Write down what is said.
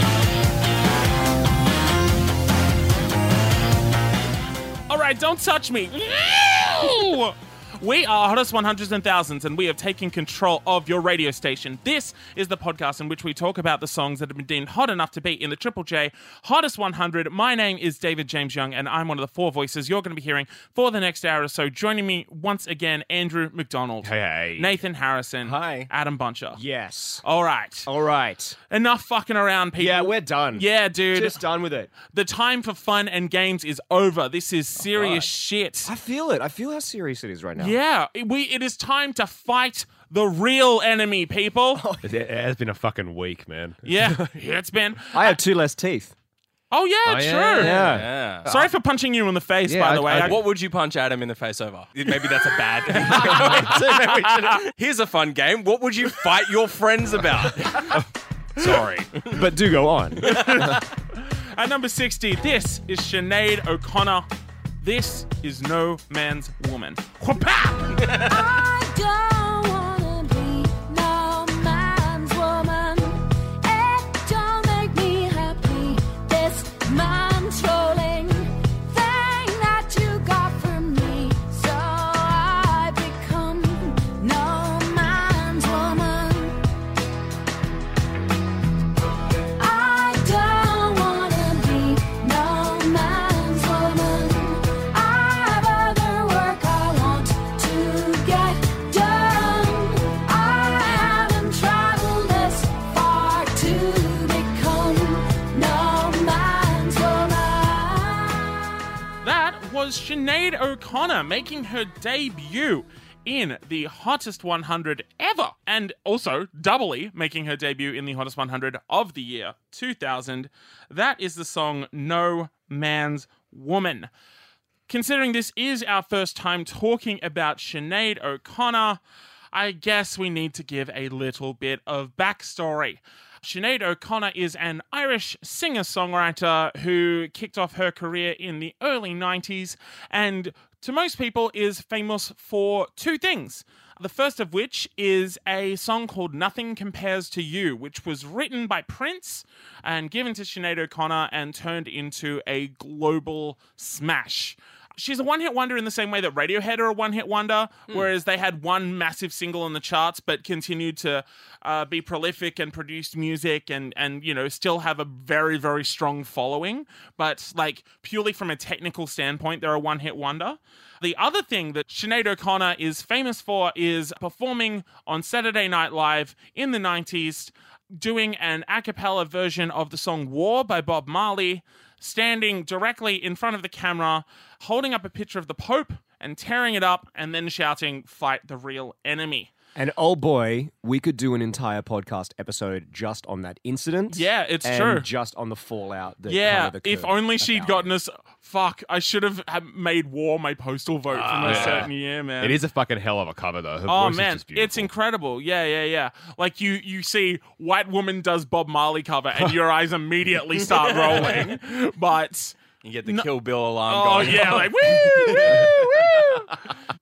All right, don't touch me. Ew! We are Hottest 100s and Thousands, and we have taken control of your radio station. This is the podcast in which we talk about the songs that have been deemed hot enough to be in the Triple J Hottest 100. My name is David James Young, and I'm one of the four voices you're going to be hearing for the next hour or so. Joining me once again, Andrew McDonald, Hey, hey. Nathan Harrison, Hi. Adam Buncher. Yes. All right, All right. enough fucking around, people. Yeah, we're done. Yeah, dude. Just done with it. the time for fun and games is over. This is serious God. shit. I feel it. I feel how serious it is right now. Yeah, it- we. It is time to fight the real enemy, people. It, it has been a fucking week, man. Oh, Yeah, it's been. I have two less teeth. Oh yeah, Oh, true. yeah, Yeah. Yeah. Sorry for punching you in the face, Yeah, by I- the way. I- I- What would you punch Adam in the face over? Maybe that's a bad thing. Here's a fun game. What would you fight your friends about? Sorry. But do go on. at number sixty, this is Sinead O'Connor. This is No Man's Woman. Whoop-ah! I don't wanna be no man's woman. It don't make me happy. This controlling thing that you got from me. So I become no man's woman. I to become no man's woman. That was Sinead O'Connor making her debut in the hottest 100 ever, and also doubly making her debut in the hottest 100 of the year 2000. That is the song No Man's Woman. Considering this is our first time talking about Sinead O'Connor, I guess we need to give a little bit of backstory. Sinead O'Connor is an Irish singer songwriter who kicked off her career in the early 90s and, to most people, is famous for two things. The first of which is a song called Nothing Compares to You, which was written by Prince and given to Sinead O'Connor and turned into a global smash. She's a one hit wonder in the same way that Radiohead are a one hit wonder, whereas they had one massive single on the charts but continued to uh, be prolific and produced music and, and, you know, still have a very, very strong following. But, like, purely from a technical standpoint, they're a one hit wonder. The other thing that Sinead O'Connor is famous for is performing on Saturday Night Live in the 90s, doing an a cappella version of the song War by Bob Marley, standing directly in front of the camera, holding up a picture of the Pope and tearing it up, and then shouting, Fight the real enemy. And oh boy, we could do an entire podcast episode just on that incident. Yeah, it's and true. Just on the fallout. That Yeah, kind of if occurred only she'd about gotten us. Fuck, I should have ha- made war my postal vote from a Ah, yeah. certain year, man. It is a fucking hell of a cover, though. Her Oh voice is man, just beautiful. it's incredible. Yeah, yeah, yeah. Like you you see white woman does Bob Marley cover and your eyes immediately start rolling. But You get the Kill Bill alarm oh going. yeah, like woo, woo, woo.